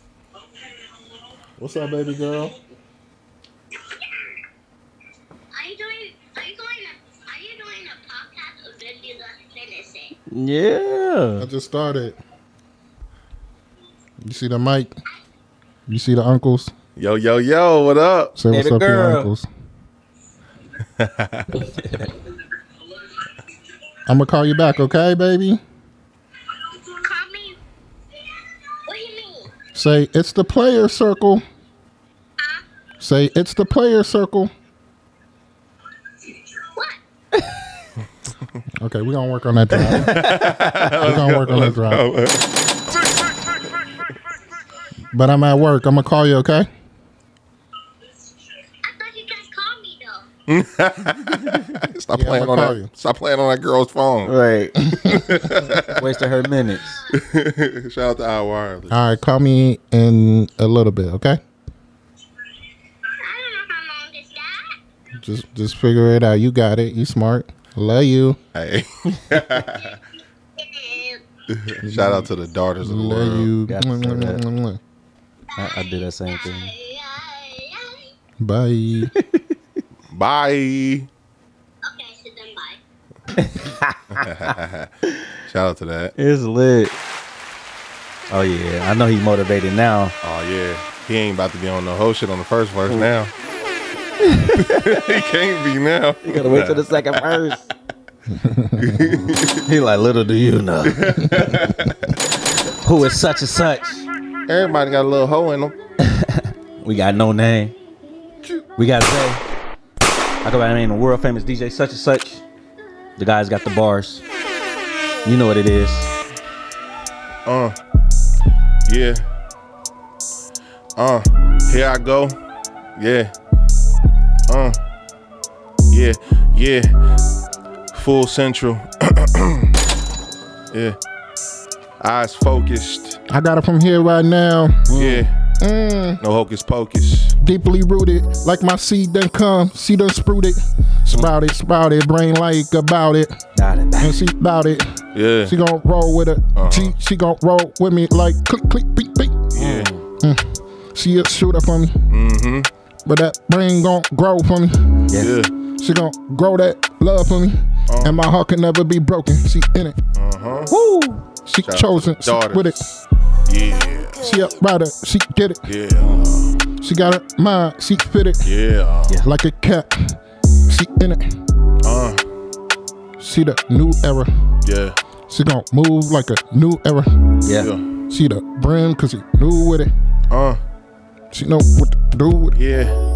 What's up, baby girl? Are you doing? Are you going? A, are you doing a podcast or did you just finish it? Yeah. I just started. You see the mic? You see the uncles? Yo, yo, yo, what up? Say what's Baby up, to your girl. uncles. I'm gonna call you back, okay, baby? Call me. What do you mean? Say it's the player circle. Say it's the player circle. What? Okay, we're gonna work on that drive. we're gonna work on that drive. Oh, uh, But I'm at work. I'm gonna call you, okay? I thought you guys called me though. Stop Yeah, playing I'ma on call that. you. Stop playing on that girl's phone. Right. Wasted her minutes. Uh, Shout out to our wireless. All right, call me in a little bit, I okay? don't know how long this got. Just just figure it out. You got it. You smart. Love you. Hey, Eh, shout out to the daughters of the Love world. you. Gotta say that. I, I do that same thing. Bye. Bye. Okay, so then bye. Shout out to that. It's lit. Oh yeah, I know he motivated now. Oh yeah, he ain't about to be on no whole shit on the first verse Mm. now. he can't be now. You gotta wait till the second verse. he like, little do you know who is such and such. Everybody got a little hoe in them. We got no name. We got Zay. I go by the name of world famous DJ such and such. The guy's got the bars. You know what it is. Uh, yeah. Uh, here I go. Yeah. Uh, yeah, yeah. Full central. yeah. Eyes focused. I got it from here right now. Yeah. No hocus pocus. Deeply rooted, like my seed done come, seed done sprouted, sprouted, sprouted, brain like about it, Got it. and she about it. Yeah. She gon' roll with it. She she gon' roll with me like click click beep beep. Yeah. She a shooter for me. Mm-hmm. But that brain gon' grow for me. Yeah. She gon' grow that love for me. And my heart can never be broken. She in it. Woo! She out to chosen. the She daughters. with it. Yeah. She a rider. She get it. Yeah. She got her mind. She fit it. Yeah. like a cat. She in it. Uh. She the new era. Yeah. She gon' move like a new era. Yeah. Yeah. She the brand cause she new with it. Uh. She know what to do with it. Yeah.